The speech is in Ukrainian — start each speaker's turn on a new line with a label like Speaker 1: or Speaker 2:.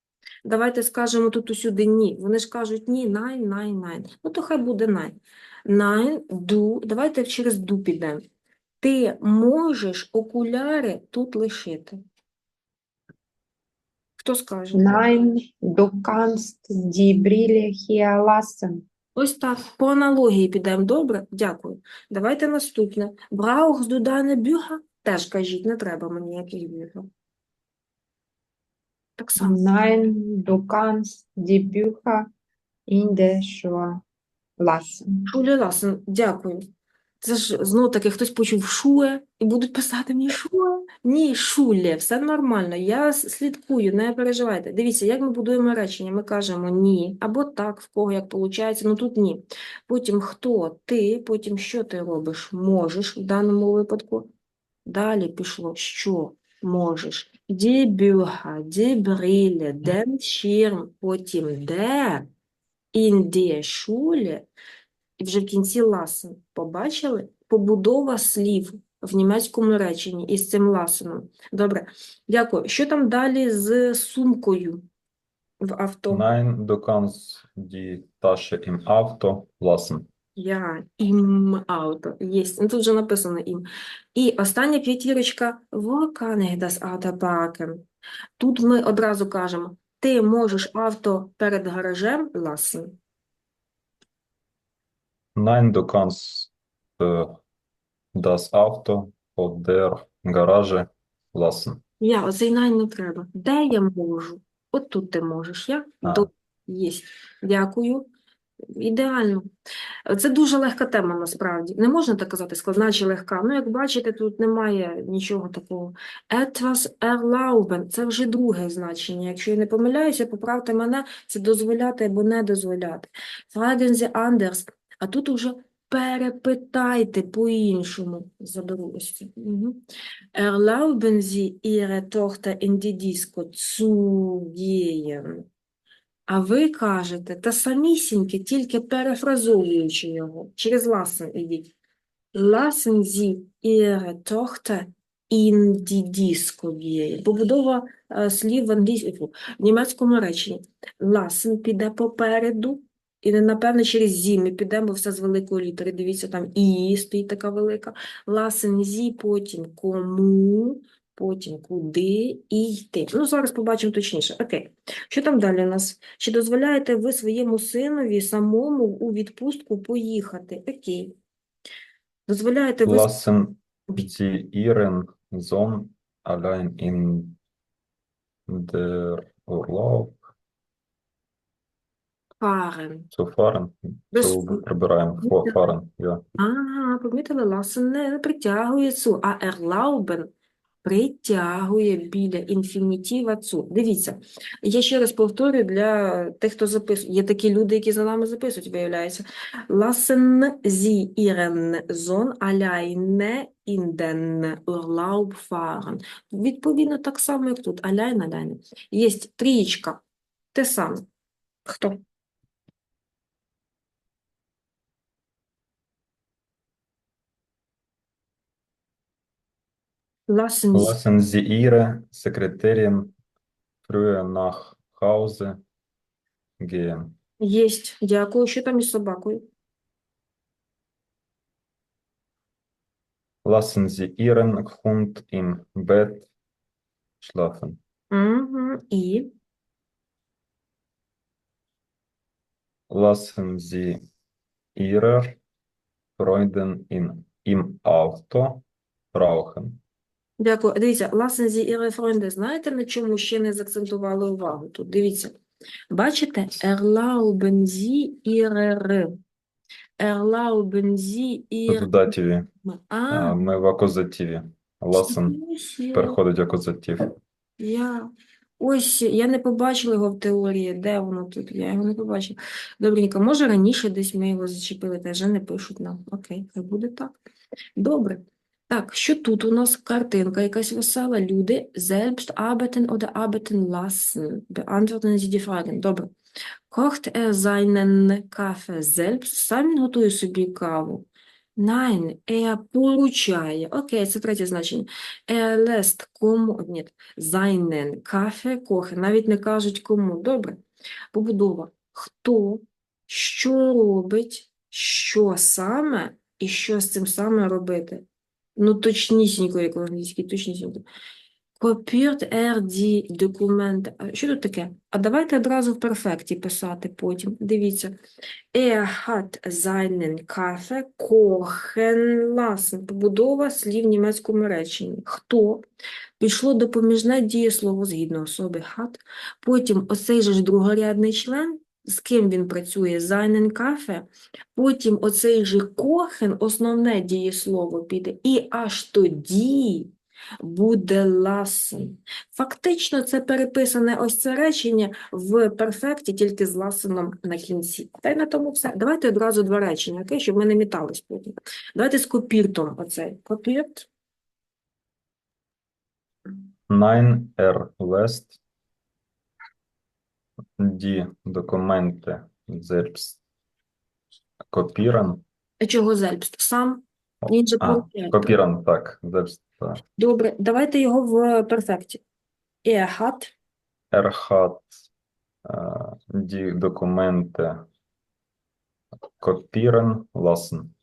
Speaker 1: Давайте скажемо тут усюди ні. Вони ж кажуть ні, найн, найн, найн. Ну, то хай буде найн. Найн, ду. Давайте через ду підемо. Ти можеш окуляри тут лишити. Хто скаже?
Speaker 2: Nein, du kannst die Brille hier lassen.
Speaker 1: Ось так, по аналогії підемо, добре? Дякую. Давайте наступне. Brauchst du deine Bücher? Теж кажіть, не треба мені ніяких бюcher. Так само.
Speaker 2: Nein, du kannst die Bücher in der Schule lassen.
Speaker 1: Шуле Ласен, дякую. Це ж знов таки хтось почув шуе і будуть писати мені шуе. Ні, шуле, все нормально. Я слідкую, не переживайте. Дивіться, як ми будуємо речення. Ми кажемо ні, або так, в кого як виходить, ну тут ні. Потім хто ти, потім що ти робиш? Можеш в даному випадку. Далі пішло, що можеш. Bücher, die Brille, den Schirm, потім де, der Schule, і вже в кінці ласен. Побачили? Побудова слів в німецькому реченні із цим ласеном. Добре, дякую. Що там далі з сумкою в авто?
Speaker 3: Nein, du kannst die Tasche im Auto lassen.
Speaker 1: Я ім ауто. Єсть. Ну, тут вже написано ім. І остання п'ятірочка das Auto parken? Тут ми одразу кажемо, ти можеш авто перед гаражем lassen.
Speaker 3: Nein, du kannst äh, das Auto vor der Garage lassen.
Speaker 1: Я, оцей най не треба. Де я можу? От тут ти можеш. Я
Speaker 3: А.
Speaker 1: до єсть. Дякую. Ідеально. Це дуже легка тема насправді. Не можна так казати, складна чи легка. Ну, як бачите, тут немає нічого такого. Etwas erlauben – це вже друге значення. Якщо я не помиляюся, поправте мене, це дозволяти або не дозволяти. Fragen Sie anders. А тут уже перепитайте по-іншому. Заберу. Erlauben Sie Ihre Tochter in die Disco zu gehen? А ви кажете, та самісіньке, тільки перефразовуючи його. Через ласен ідіть. Lassen Sie Ihre Tochter in die Disco gehen. Побудова е, слів в англійському, в німецькому реченні. Lassen піде попереду, і напевне через зі ми підемо, бо все з великої літери. Дивіться, там і стоїть така велика. Lassen зі, потім кому, потім куди і йти. Ну, зараз побачимо точніше. Окей. Що там далі у нас? Чи дозволяєте ви своєму синові самому у відпустку поїхати? Окей. Дозволяєте ви
Speaker 3: Lassen Sie Ihren Sohn allein in der Urlaub
Speaker 1: fahren?
Speaker 3: zu fahren?
Speaker 1: Без
Speaker 3: Zu прибираємо фо- fahren, ja.
Speaker 1: А, помітили, lassen не притягує цу, а erlauben притягує біля інфінітива цу. Дивіться, я ще раз повторюю для тих, хто записує. Є такі люди, які за нами записують, виявляється. Lassen Sie Ihren Sohn alleine in den Urlaub fahren. Відповідно, так само, як тут. Allein, alleine. Є трієчка. Те саме. Хто? Lassen Sie
Speaker 3: Lassen Sie Ihre Sekretärin früher nach Hause gehen.
Speaker 1: Єсть. Дякую. Що там із собакою?
Speaker 3: Lassen Sie Ihren Hund im Bett schlafen.
Speaker 1: Угу. І
Speaker 3: Lassen Sie Ihre Freundin in, im Auto rauchen.
Speaker 1: Дякую. Дивіться, lassen Sie Ihre Знаєте, на чому ще не заакцентували увагу тут? Дивіться. Бачите? Ihre Erlauben Sie
Speaker 3: Тут в
Speaker 1: Ihre
Speaker 3: дативі,
Speaker 1: А,
Speaker 3: ми в акузативі.
Speaker 1: Я-
Speaker 3: переходить акузатив.
Speaker 1: Я ось я не побачила його в теорії. Де воно тут? Я його не побачила. Добренько, може раніше десь ми його зачепили, вже не пишуть нам. Окей, хай буде так. Добре. Так, що тут у нас картинка якась весела. Люди selbst arbeiten oder arbeiten lassen. Beantworten Sie die Fragen. Добре. Kocht er seinen Kaffee selbst? Сам готує собі каву? Nein, er поручає. Окей, це третє значення. Er lässt кому, ні, seinen Kaffee kochen. Навіть не кажуть кому. Добре. Побудова. Хто, що робить, що саме і що з цим саме робити. Ну, точнісінько, як в англійській, точнісінько. Die Dokumente. А Що тут таке? А давайте одразу в перфекті писати потім. Дивіться. Er hat seinen Kaffee kochen. Побудова слів в німецькому реченні. Хто? Пішло допоміжне дієслово згідно особи hat. Потім оцей же ж другорядний член, з ким він працює, seinen Kaffee. Потім оцей же kochen, основне дієслово піде. І аж тоді буде lassen. Фактично, це переписане ось це речення в перфекті, тільки з ласеном на кінці. Та й на тому все. Давайте одразу два речення, окей, щоб ми не мітались потім. Давайте з копіртом оцей. Копірт.
Speaker 3: Nein, er lässt Dokumente selbst kopieren.
Speaker 1: А чого зельбст? Сам? Він же
Speaker 3: А, kopieren, так, selbst. так.
Speaker 1: Добре, давайте його в перфекті. Er hat.
Speaker 3: Er hat äh, die Dokumente kopieren.